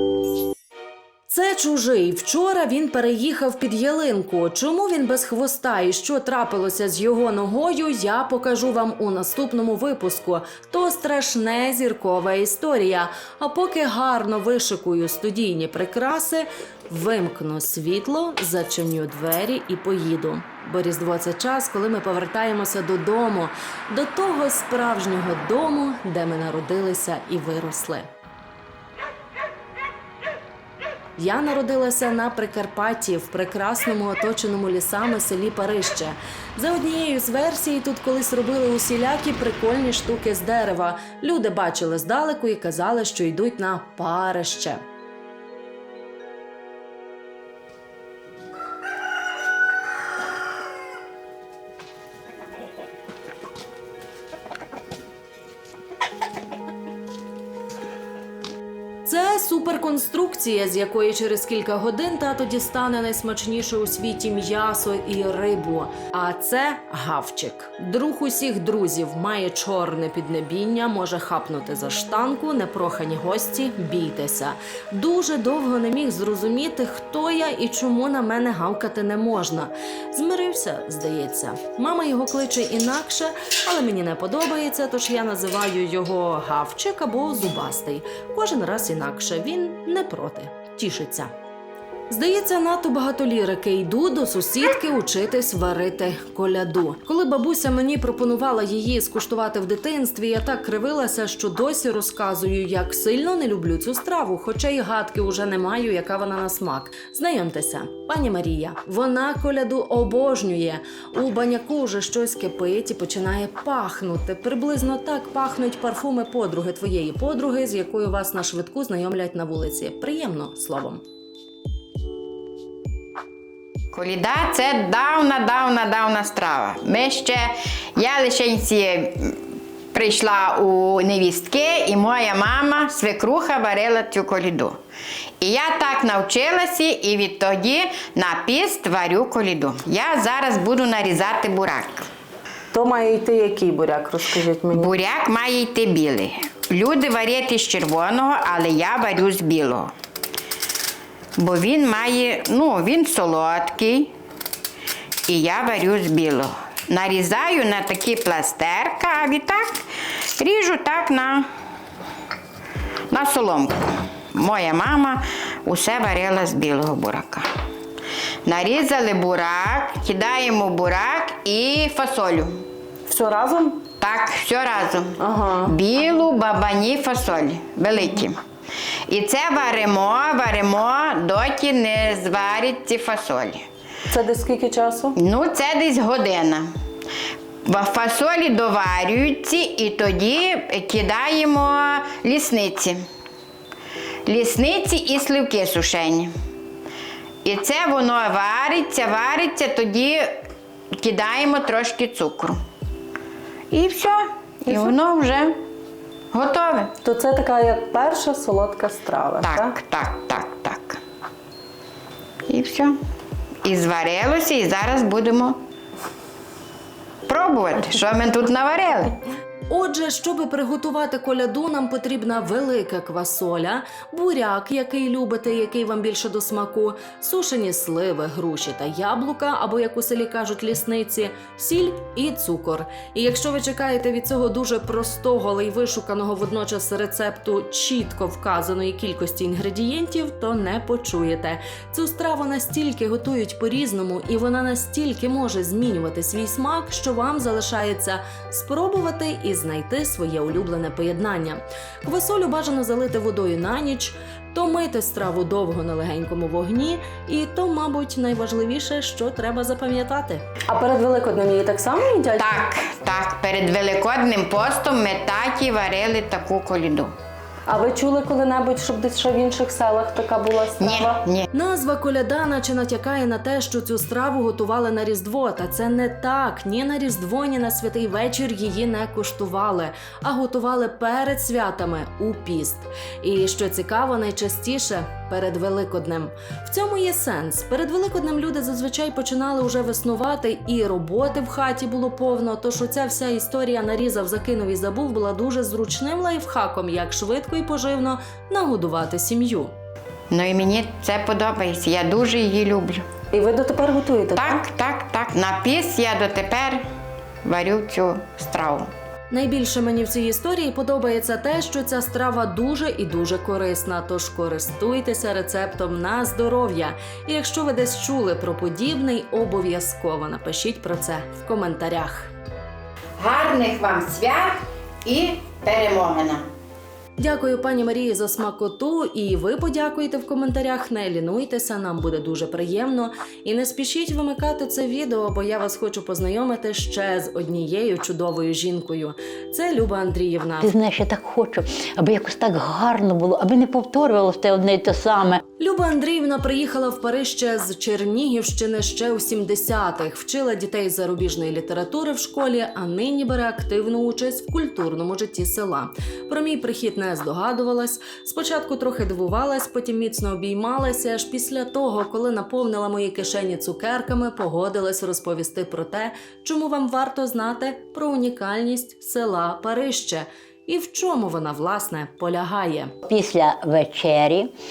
Чужий. Вчора він переїхав під ялинку. Чому він без хвоста і що трапилося з його ногою, я покажу вам у наступному випуску. То страшне зіркова історія. А поки гарно вишикую студійні прикраси, вимкну світло, зачиню двері і поїду. Бо Різдво це час, коли ми повертаємося додому, до того справжнього дому, де ми народилися і виросли. Я народилася на Прикарпатті в прекрасному оточеному лісами селі Парище. За однією з версій, тут колись робили усілякі прикольні штуки з дерева. Люди бачили здалеку і казали, що йдуть на парище. Суперконструкція, з якої через кілька годин тато дістане найсмачніше у світі м'ясо і рибу. А це гавчик. Друг усіх друзів має чорне піднебіння, може хапнути за штанку, непрохані гості, бійтеся. Дуже довго не міг зрозуміти, хто я і чому на мене гавкати не можна. Змирився, здається. Мама його кличе інакше, але мені не подобається, тож я називаю його гавчик або зубастий. Кожен раз інакше. Він не проти, тішиться. Здається, надто багато лірики. Йду до сусідки учитись варити коляду. Коли бабуся мені пропонувала її скуштувати в дитинстві, я так кривилася, що досі розказую, як сильно не люблю цю страву, хоча й гадки уже не маю, яка вона на смак. Знайомтеся, пані Марія. Вона коляду обожнює. У баняку вже щось кипить і починає пахнути. Приблизно так пахнуть парфуми подруги твоєї подруги, з якою вас на швидку знайомлять на вулиці. Приємно словом. Коліда це давна, давна, давна страва. Ми ще, я лише прийшла у невістки, і моя мама, свекруха, варила цю коліду. І я так навчилася і відтоді на піст варю коліду. Я зараз буду нарізати бурак. То має йти який буряк, розкажіть мені. Буряк має йти білий. Люди варять з червоного, але я варю з білого. Бо він має, ну, він солодкий, і я варю з білого. Нарізаю на такі пластерка, а відтак ріжу так на, на соломку. Моя мама усе варила з білого бурака. Нарізали бурак, кидаємо бурак і фасолю. Все разом? Так, все разом. Ага. Білу бабані фасолі, великі. І це варимо, варимо, доки не зварять ці фасолі. Це десь скільки часу? Ну, це десь година. Фасолі доварюються і тоді кидаємо лісниці. Лісниці і сливки сушені. І це воно вариться, вариться, тоді кидаємо трошки цукру. І все. І воно вже готове. То це така як перша солодка страва. Так, так, так, так. І все. І зварилося, і зараз будемо пробувати, що ми тут наварили. Отже, щоб приготувати коляду, нам потрібна велика квасоля, буряк, який любите, який вам більше до смаку, сушені сливи, груші та яблука, або як у селі кажуть лісниці, сіль і цукор. І якщо ви чекаєте від цього дуже простого, але й вишуканого водночас рецепту чітко вказаної кількості інгредієнтів, то не почуєте. Цю страву настільки готують по-різному, і вона настільки може змінювати свій смак, що вам залишається спробувати і знайти своє улюблене поєднання. Квасолю бажано залити водою на ніч, то мити страву довго на легенькому вогні, і то, мабуть, найважливіше, що треба запам'ятати. А перед Великоднем її так само їдять? Так, так, перед Великодним постом ми так і варили таку коліду. А ви чули коли-небудь, щоб десь ще в інших селах така була Ні, страва? ні. Назва коляда наче натякає на те, що цю страву готували на Різдво. Та це не так. Ні на Різдво, ні на святий вечір її не куштували, а готували перед святами у піст. І що цікаво, найчастіше перед Великоднем. В цьому є сенс. Перед Великоднем люди зазвичай починали уже веснувати, і роботи в хаті було повно. Тож оця вся історія нарізав, закинув і забув була дуже зручним лайфхаком, як швидко і поживно нагодувати сім'ю. Ну і мені це подобається. Я дуже її люблю. І ви дотепер готуєте? Так, так, так. На піс я дотепер варю цю страву. Найбільше мені в цій історії подобається те, що ця страва дуже і дуже корисна. Тож користуйтеся рецептом на здоров'я. І якщо ви десь чули про подібний, обов'язково напишіть про це в коментарях. Гарних вам свят і перемоги нам! Дякую пані Марії за смакоту, і ви подякуєте в коментарях. Не лінуйтеся, нам буде дуже приємно. І не спішіть вимикати це відео, бо я вас хочу познайомити ще з однією чудовою жінкою. Це Люба Андріївна. Ти знаєш, я так хочу, аби якось так гарно було, аби не повторювалося те одне й те саме. Люба Андріївна приїхала в Париж ще з Чернігівщини ще у 70-х. Вчила дітей зарубіжної літератури в школі, а нині бере активну участь в культурному житті села. Про мій прихід не здогадувалась. Спочатку трохи дивувалась, потім міцно обіймалася. Аж після того, коли наповнила мої кишені цукерками, погодилась розповісти про те, чому вам варто знати про унікальність села Парище і в чому вона власне полягає. Після вечері